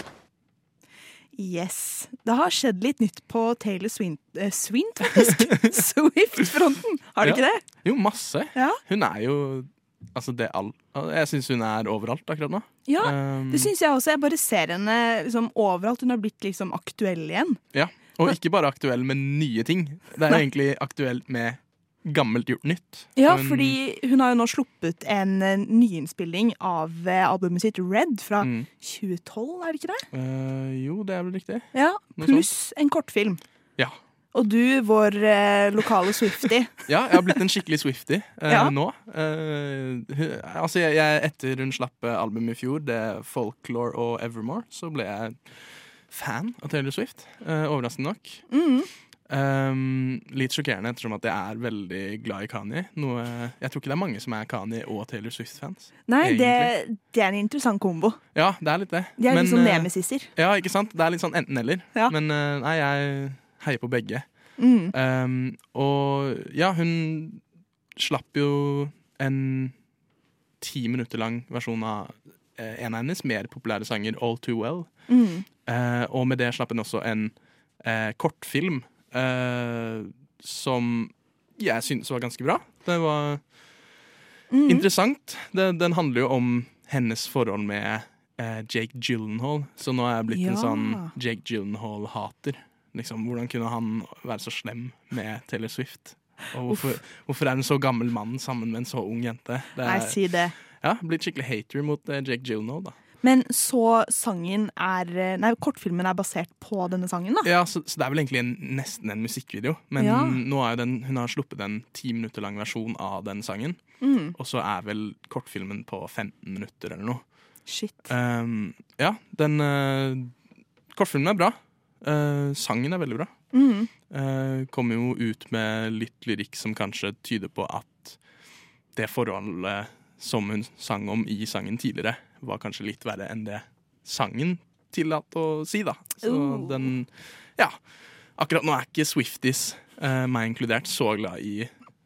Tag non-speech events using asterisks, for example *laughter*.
Yes. Det har skjedd litt nytt på Taylor Swint, eh, Swint faktisk. *laughs* Swift-fronten. Har det ikke det? Jo, masse. Ja. Hun er jo Altså, det all Jeg syns hun er overalt akkurat nå. Ja, Um, det syns jeg også. Jeg bare ser henne liksom overalt. Hun har blitt liksom aktuell igjen. Ja, Og ikke bare aktuell med nye ting. Det er Nei. egentlig aktuelt med gammelt gjort nytt. Ja, Hun- fordi hun har jo nå sluppet en eh, nyinnspilling av eh, albumet sitt Red fra Mm. 2012, er det ikke det? Uh, jo, det er vel riktig. Ja, Pluss en kortfilm. Ja. Og du, vår eh, lokale Swifty. *laughs* Ja, jeg har blitt en skikkelig Swifty eh, Ja. nå. Eh, altså, jeg, jeg, etter hun slapp albumet i fjor, det er Folklore og Evermore, så ble jeg fan av Taylor Swift. eh, overraskende nok. Mm. Um, litt sjokkerende ettersom at jeg er veldig glad i Kanye. Noe, jeg tror ikke det er mange som er Kanye og Taylor Swift-fans. Nei, det, det er en interessant kombo. Ja, det er litt det. De er Men, liksom nemesisser. nemesiser. Ja, ikke sant? Det er litt sånn enten-eller. Ja. Men eh, nei, jeg heier på begge. Mm. Um, og ja, hun slapp jo en ti minutter lang versjon av eh, en av hennes mer populære sanger, All Too Well. Mm. Uh, og med det slapp hun også en uh, kortfilm uh, som jeg syntes var ganske bra. Det var Mm. interessant. Det, den handler jo om hennes forhold med Jake Gyllenhaal. Så nå er jeg blitt en sånn Jake Gyllenhaal-hater. Liksom, hvordan kunne han være så slem med Taylor Swift? Og hvorfor, hvorfor er en så gammel mann sammen med en så ung jente? Det er, si det. ja, blitt skikkelig hater mot eh, Jake Gyllenhaal, da. Men så sangen er eh, Nei, kortfilmen er basert på denne sangen, da. Ja, så, så det er vel egentlig en, nesten en musikkvideo. Men Ja. nå er jo den, hun har sluppet en ti minutter lang versjon av den sangen. Mm. Og så er vel kortfilmen på 15 minutter eller noe. Shit. Um, ja, den uh, Kortfilmen er bra. Eh, sangen er veldig bra. Mm. Uh, kommer jo ut med litt lyrikk som kanskje tyder på at det forholdet som hun sang om i sangen tidligere, var kanskje litt verre enn det sangen tillater å si, da. Så uh. den Ja. Akkurat nå er ikke Swifties, uh, meg inkludert, så glad i